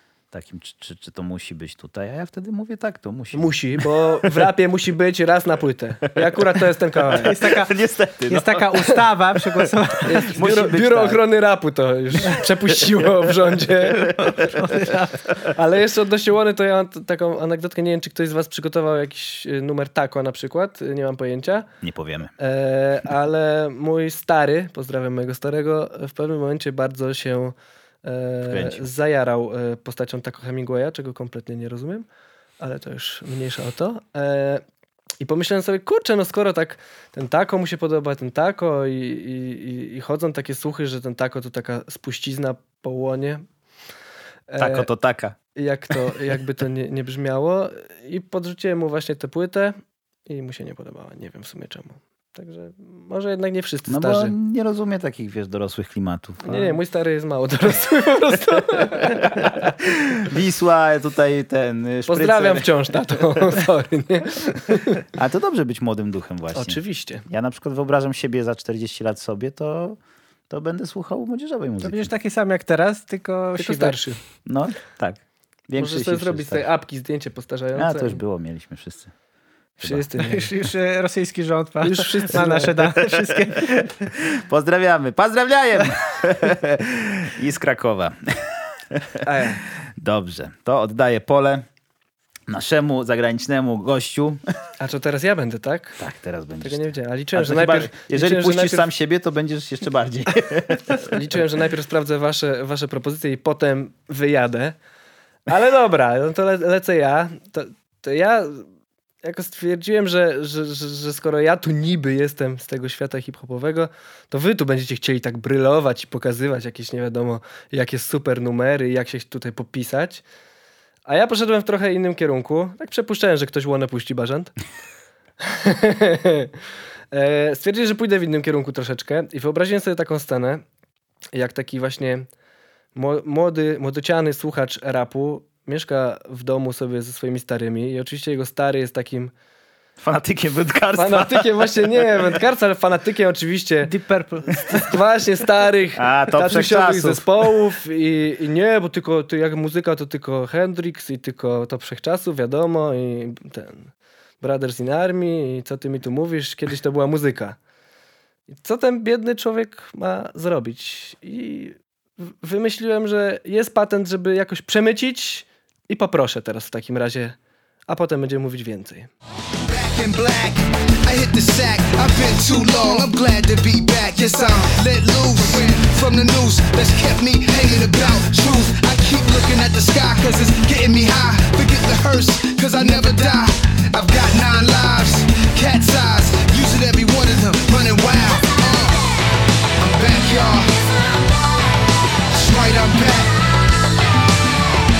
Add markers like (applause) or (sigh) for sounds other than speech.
takim, czy, czy, czy to musi być tutaj, a ja wtedy mówię tak, to musi. Musi, bo w rapie musi być raz na płytę. I akurat to jest ten (laughs) kawałek. Jest taka, (laughs) Niestety. no. jest taka ustawa przegłosowana. Musi Biuro, być biuro tak. Ochrony Rapu to już przepuściło w rządzie. Ale jeszcze odnośnie Łony, to ja mam t- taką anegdotkę. Nie wiem, czy ktoś z was przygotował jakiś y, numer tako na przykład. y, Nie mam pojęcia. Nie powiemy. E, ale mój stary, pozdrawiam mojego starego, w pewnym momencie bardzo się e, Wkręcił. zajarał e, postacią Taco Hemingwaya, czego kompletnie nie rozumiem, ale to już mniejsza o to. E, I pomyślałem sobie, kurczę, no skoro tak ten Taco mu się podoba, ten Taco i, i, i, i chodzą takie słuchy, że ten Taco to taka spuścizna po łonie. E, Tako to taka. jak to, jakby to nie, nie brzmiało. I podrzuciłem mu właśnie tę płytę i mu się nie podobała. Nie wiem w sumie czemu. Także może jednak nie wszyscy No bo starzy. nie rozumie takich, wiesz, dorosłych klimatów. Nie, nie, mój stary jest mało dorosły po prostu. Wisła, tutaj ten y, szprycer. Pozdrawiam wciąż, (laughs) tato. (laughs) Sorry, nie? A to dobrze być młodym duchem właśnie. Oczywiście. Ja na przykład wyobrażam siebie za 40 lat sobie, to, to będę słuchał młodzieżowej To muzyki. będziesz taki sam jak teraz, tylko, Tylko siwy. starszy. No, tak. Większy Możesz sobie siwszy zrobić z tej starszy. apki zdjęcie postarzające. A, to już było, mieliśmy wszyscy. Wszyscy. nie. Już, już e, rosyjski rząd ma, Już wszyscy ma mają. nasze dane wszystkie. Pozdrawiamy. (laughs) Pozdrawiajem! I z Krakowa. E, Dobrze, to oddaję pole naszemu zagranicznemu gościu. A to teraz ja będę, tak? Tak, teraz będziesz. Tego nie wiedziałem. A A liczyłem, to że chyba, najpierw. jeżeli liczyłem, puścisz że najpierw, sam siebie, to będziesz jeszcze bardziej. (laughs) Liczyłem, że najpierw sprawdzę wasze, wasze propozycje i potem wyjadę. Ale dobra, no to le, lecę ja. To, to ja jako stwierdziłem, że, że, że, że skoro ja tu niby jestem z tego świata hip-hopowego, to wy tu będziecie chcieli tak brylować i pokazywać jakieś nie wiadomo jakie super numery, jak się tutaj popisać. A ja poszedłem w trochę innym kierunku. Tak przepuszczałem, że ktoś łonę puści bażant. (laughs) E, Stwierdziłem, że pójdę w innym kierunku troszeczkę i wyobraziłem sobie taką scenę, jak taki właśnie mło- młody, młodociany słuchacz rapu mieszka w domu sobie ze swoimi starymi i oczywiście jego stary jest takim Fanatykiem wędkarstwa. fanatykiem, właśnie nie wędkarca, ale fanatykiem oczywiście Deep Purple. (laughs) właśnie starych, A, to tatusiowych wszechczasów. zespołów i, i nie, bo tylko ty, jak muzyka to tylko Hendrix i tylko to wszechczasów, wiadomo i ten Brothers in Army i co ty mi tu mówisz, kiedyś to była muzyka. I Co ten biedny człowiek ma zrobić? I w- wymyśliłem, że jest patent, żeby jakoś przemycić i poproszę teraz w takim razie, a potem będziemy mówić więcej. black and black. I hit the sack. I've been too long. I'm glad to be back. Yes, I'm let loose from the noose that's kept me hanging about. Truth, I keep looking at the sky cause it's getting me high. Forget the hearse cause I never die. I've got nine lives, cat's eyes, using every one of them, running wild. Uh, I'm back, y'all. That's right, I'm back.